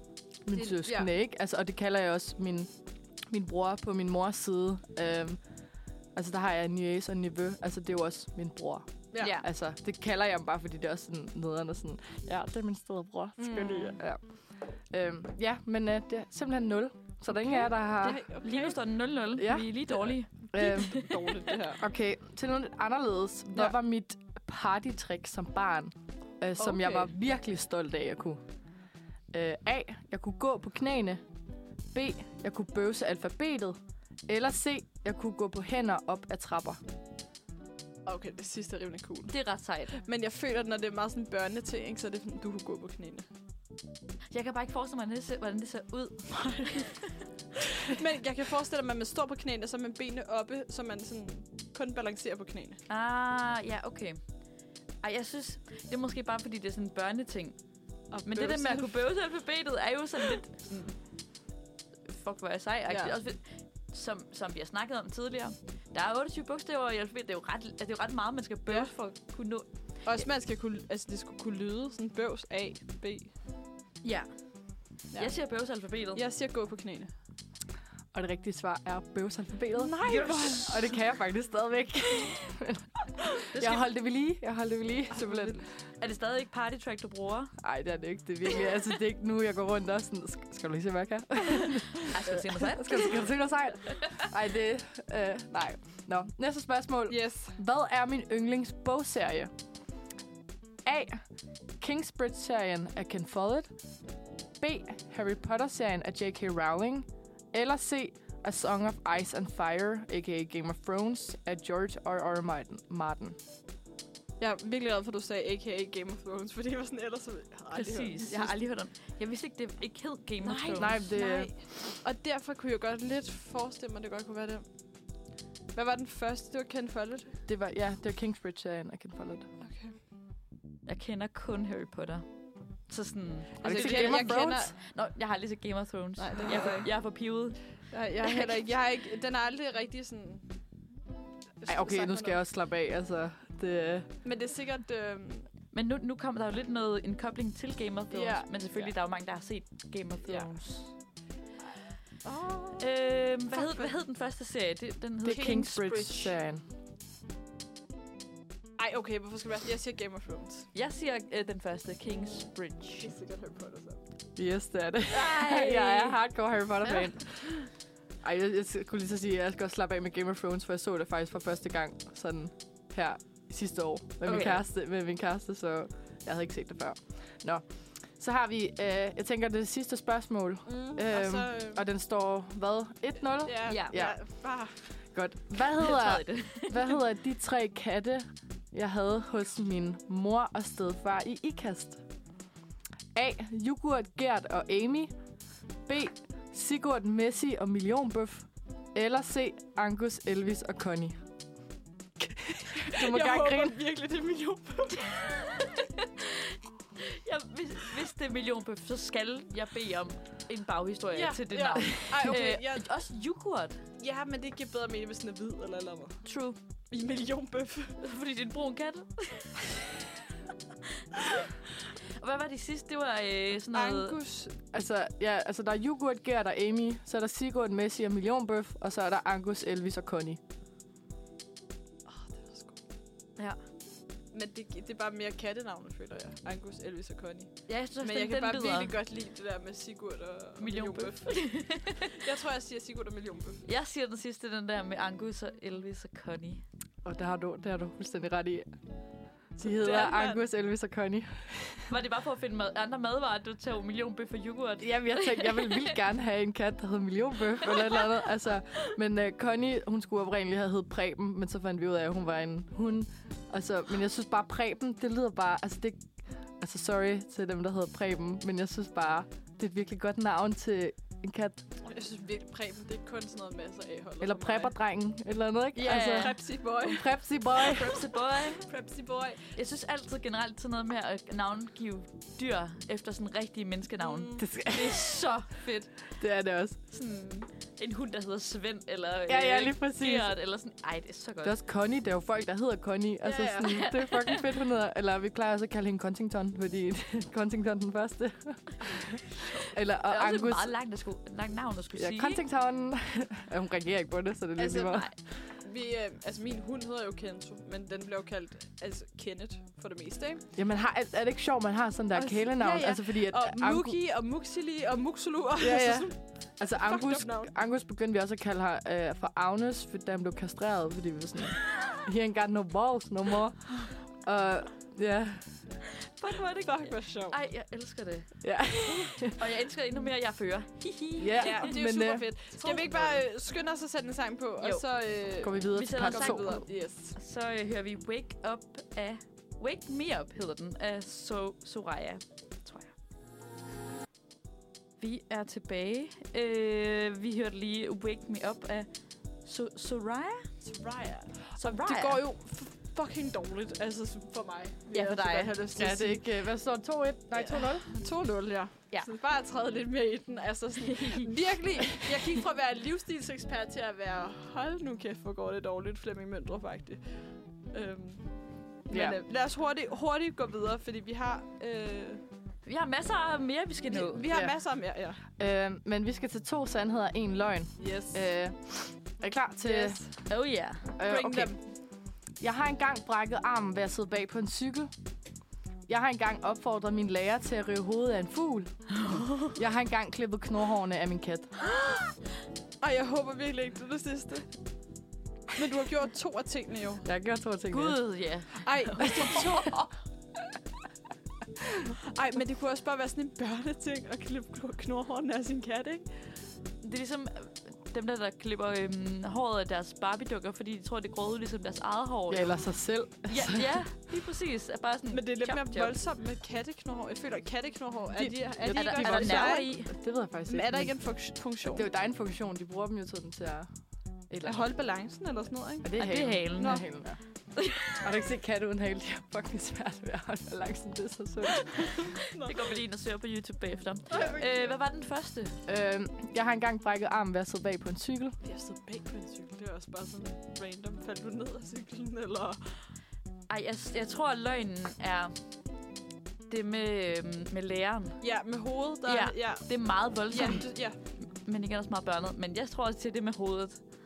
min Det- søskende, ja. ikke? Altså, og det kalder jeg også min, min bror på min mors side. Øhm, altså, der har jeg en niece og en nevø. Altså, det er jo også min bror. Ja. ja. Altså, det kalder jeg ham bare, fordi det er også sådan nederen og sådan, ja, det er min stedbror, skal Mm. mm. ja. Øhm, ja, men øh, det er simpelthen 0. Så der er ingen af jer, der har... Ej, okay. Lige nu står den 0-0. Ja. Ja. Vi er lige dårlige. Øhm, dårligt, det her. Okay, til noget lidt anderledes. Hvad Ja. ja. var mit partytrick som barn, øh, som okay. jeg Okay. var virkelig stolt af, jeg kunne? Øh, A. Jeg kunne gå på knæene. B. Jeg kunne bøvse alfabetet. Eller C. Jeg kunne gå på hænder op ad trapper. Okay, det sidste er rimelig cool. Det er ret sejt. Men jeg føler, at når det er meget sådan børneting, ikke, så er det sådan, du kunne gå på knæene. Jeg kan bare ikke forestille mig, hvordan det ser- hvordan det ser ud. Men jeg kan forestille mig, at man står på knæene, så er man benene oppe, så man sådan kun balancerer på knæene. Ah, ja, okay. Ej, jeg synes, det er måske bare, fordi det er sådan en børneting. Og Men det der bøvse. med at kunne bøvse alfabetet, er jo sådan lidt... Sådan, fuck, hvor er jeg sej. Ja. Ja. Også, fordi- som, som vi har snakket om tidligere. Der er 28 bogstaver i alfabetet. Det er jo ret, altså, det er jo ret meget, man skal bøvse Ja. ja. for at kunne nå. Også man skal kunne, altså det skulle kunne lyde sådan bøvs A, B. Ja. Ja. ja. Jeg siger bøvse alfabetet. Jeg siger gå på knæene. Og det rigtige svar er bøvse alfabetet. Nej, hvor- Og det kan jeg faktisk stadigvæk. Det Jeg skal, holdt det ved lige. Jeg holdt det ved lige, simpelthen. er det stadig ikke party track, du bruger? Ej, det er det ikke. Det er virkelig, altså det er ikke nu, jeg går rundt og sådan, "Sk- skal du lige se, hvad jeg kan? Jeg skal du se mig selv. Skal du, skal du se noget sejt? Ej, det... Øh, nej. Nå, næste spørgsmål. Yes. Hvad er min yndlingsbogserie? A. Kingsbridge-serien af Ken Follett. B. Harry Potter-serien af J.K. Rowling. Eller C. A Song of Ice and Fire, a.k.a. Game of Thrones, af George R.R. R. Martin. Martin. Jeg er virkelig glad for, at du sagde a.k.a. Game of Thrones, fordi det var sådan ellers... så- Jeg har aldrig hørt Præcis. Jeg har aldrig hørt om. Jeg vidste ikke, det ikke hed Game of Nej. Thrones. Nej, det. det, Nej. Og derfor kunne jeg godt lidt forestille mig, at det godt kunne være det. Hvad var den første? Det var Ken Follett. det var, ja, det var Kingsbridge-serien af Ken Follett. Okay. Jeg kender kun Harry Potter. Så sådan... Altså, Og det Altså, jeg kender- er Game jeg of Thrones? kender- Nå, jeg har lige set Game of Thrones. Nej, det jeg, har jeg er for, ikke. jeg er for pivet. Jeg, jeg, er heller ikke, jeg er ikke... Den er aldrig rigtig sådan... Ej, okay, sagt nu mig skal jeg noget. også slappe af, altså. Det, Men det er sikkert... Øh, Men nu, nu kommer der jo lidt noget, en kobling til Game of Thrones. Ja. Men selvfølgelig, der er jo mange, der har set Game of Ja. Thrones. oh. Øhm, hvad, hed, hvad hed den første serie? Det, den hed det er Kingsbridge-serien. Ej, okay, hvorfor skal jeg være... Jeg siger Game of Thrones. Jeg siger øh, den første, Kingsbridge. er sikkert Harry Potter, så. Yes, det er det. Ej. jeg er hardcore Harry Potter-fan. Ej, jeg, jeg skulle lige så sige, at jeg skal også slappe af med Game of Thrones, for jeg så det faktisk for første gang sådan her sidste år med, okay. min, Okay. kæreste, med min kæreste, så jeg havde ikke set det før. Nå, så har vi, øh, jeg tænker, det sidste spørgsmål, Mm, og Øhm, så... Øh, og den står, hvad, 1-0? Ja. ja, ja. ja. Ah. Ja. Bare, Godt. Hvad Jeg hedder, træder i det. hvad hedder de tre katte, jeg havde hos min mor og stedfar i Ikast? A. Jugurt, Gert og Amy. B. Sigurd, Messi og Millionbøf. Eller C. Angus, Elvis og Connie. du må jeg gerne håber grine. virkelig, det er million. Jeg, hvis, hvis det er millionbøf, så skal jeg bede om en baghistorie ja, til det ja. navn. Ej, okay, Øh, jeg, Også yoghurt. ja, men det giver bedre mening, hvis den er hvid eller eller andet. True. I millionbøf. Fordi det er en brun kat. Og hvad var det sidste? Det var øh, sådan noget... Angus. Altså, ja, altså, der er Jugurt, Gert og Amy. Så er der Sigurd, Messi og Millionbøf. Og så er der Angus, Elvis og Connie. Åh, det er også godt. Ja. Men det, gi- det er bare mere kattenavne, føler jeg. Angus, Elvis og Connie. Ja, jeg synes, Men den, jeg kan den bare lyder. virkelig godt lide det der med Sigurd og, og Millionbøf. jeg tror, jeg siger Sigurd og millionbøf. Jeg siger den sidste, den der med Angus og Elvis og Connie. Og der har du, der har du fuldstændig ret i. De hedder det er mand. Angus, Elvis og Connie. Var det bare for at finde mad, andre madvarer, du tog millionbøf og yoghurt? Jamen, jeg tænkte, jeg ville vildt gerne have en kat, der hed Millionbøf eller et eller andet. Altså, men uh, Connie, hun skulle oprindeligt have hed Preben, men så fandt vi ud af, at hun var en hund. Altså, men jeg synes bare, Preben, det lyder bare... Altså, det, altså sorry til dem, der hedder Preben, men jeg synes bare, det er et virkelig godt navn til en kat. Jeg synes virkelig, Preben, det er kun sådan noget masser af holdet. Eller Prepper-drengen, et eller andet, ikke? Altså, Ja, ja. Prepsi boy. Prepsi boy. Prepsi Altså, boy. Prepsi boy. Jeg synes altid generelt sådan noget med at navngive dyr efter sådan rigtige menneskenavn. Mm. Det, skal, Det er så fedt. hmm. det er det også. Sådan, en hund, der hedder Svend, eller Ja, ja, øh, lige præcis. Gerhard, eller sådan. Ej, det er så godt. Det er også Connie. Der er jo folk, der hedder Connie. Altså, Ja, ja. Sådan, det er fucking fedt, hun hedder. Eller vi plejer også at kalde hende Contington, fordi Contington den første. Eller, og det er også et Angus. meget langt, at skulle, langt navn at skulle Ja, sige. Contington. ja, hun reagerer ikke på det, så det er lidt Altså, altså, meget. Nej, Vi, øh, altså, min hund hedder jo Kento, men den bliver jo kaldt altså, Kenneth for det meste, ikke? Ja, man har, er det ikke sjovt, man har sådan der Og- kælenavn? ja, ja. Altså, fordi at Og Angu- Muki, og Muxili, og Muxulu, og Ja, ja. altså sådan- altså, fucked Angus, up navn. Angus begyndte vi også at kalde ham øh, for Agnes, for- da han blev kastreret, fordi vi var sådan, he ain't got no balls no more. Og ja, fuck, hvor er det Fuck, godt. hvor sjovt. Ej, jeg elsker det. ja, Og jeg elsker endnu mere, at jeg fører. Hihi. ja, Ja, det er jo men, super øh, fedt. Skal vi ikke bare øh, skynde os at sætte en sang på, og Jo. så øh, går vi videre Vi til sætter part en så sang 2. videre. videre? Yes. Så øh, hører vi Wake Up af... Wake Me Up hedder den, af so Soraya, tror jeg. Vi er tilbage. Øh, vi hørte lige Wake Me Up af so Soraya. Raya. Soraya. Det går jo f- fucking dårligt, altså s- for mig. vil Ja, for jeg så dig. godt have lyst til Ja, at det er sige. ikke... øh, Hvad står det? 2-1? Nej, Ja. 2-0? 2-0, ja. Ja. Så bare træde lidt mere i den. Altså sådan, virkelig, jeg gik fra at være livsstilsekspert til at være, hold nu kæft, hvor går det dårligt, Flemming Møndrup faktisk. Øhm, Ja. ja. Men øh, lad os hurtigt, hurtigt gå videre, fordi vi har, øh, Vi har masser af mere, vi skal nå. vi, vi har Ja. masser mere. Ja. Øh, men vi skal til to sandheder og en løgn. Yes. Øh, er I klar til... yes. Oh yeah. øh, Bring them. Jeg har engang brækket armen ved at sidde bag på en cykel. Jeg har engang opfordret min lærer til at rive hovedet af en fugl. Jeg har engang klippet knorhårene af min kat. Ej, jeg håber virkelig ikke, det er det sidste. Men du har gjort to af tingene jo. Jeg har gjort to ting. Gud, ja. Yeah. Ej, hvis det er to... Ej, men det kunne også bare være sådan en børneting at klippe kno- knorhårene af sin kat, ikke? Det er ligesom øh, dem der, der klipper øhm, håret af deres Barbie-dukker, fordi de tror, det gror ud ligesom deres eget hår. Ja, eller sig selv. ja, ja lige præcis. Er bare sådan, Men det er lidt chop, mere chop. voldsomt med katteknorhår. Jeg føler, at katteknorhår, er de, er de ikke Er Er der, også er der voksne? nerver seje? i? Det ved jeg faktisk Men ikke. er der ikke en funk- funktion? Det er jo dig en funktion. De bruger dem jo sådan til at... Eller... At holde balancen eller sådan noget, ikke? Og det er Ej, det er halen. halen. Det Nå. er halen, ja. Har du ikke set katte uden hale? De har fucking svært ved at holde balancen. Det er så sødt. Det går vi lige ind og søger på YouTube bagefter. Øh, hvad var den første? Øh, jeg har engang brækket armen ved at sidde bag på en cykel. Jeg har siddet bag på en cykel. Det er også bare sådan random. Faldt du ned af cyklen, eller... Ej, jeg, jeg tror, at løgnen er det med, øhm, med læreren. Ja, med hovedet. Der, Ja. ja. Det er meget Ja, voldsomt, det, ja. ja. men igen også meget børnet. Men jeg tror også til det med hovedet.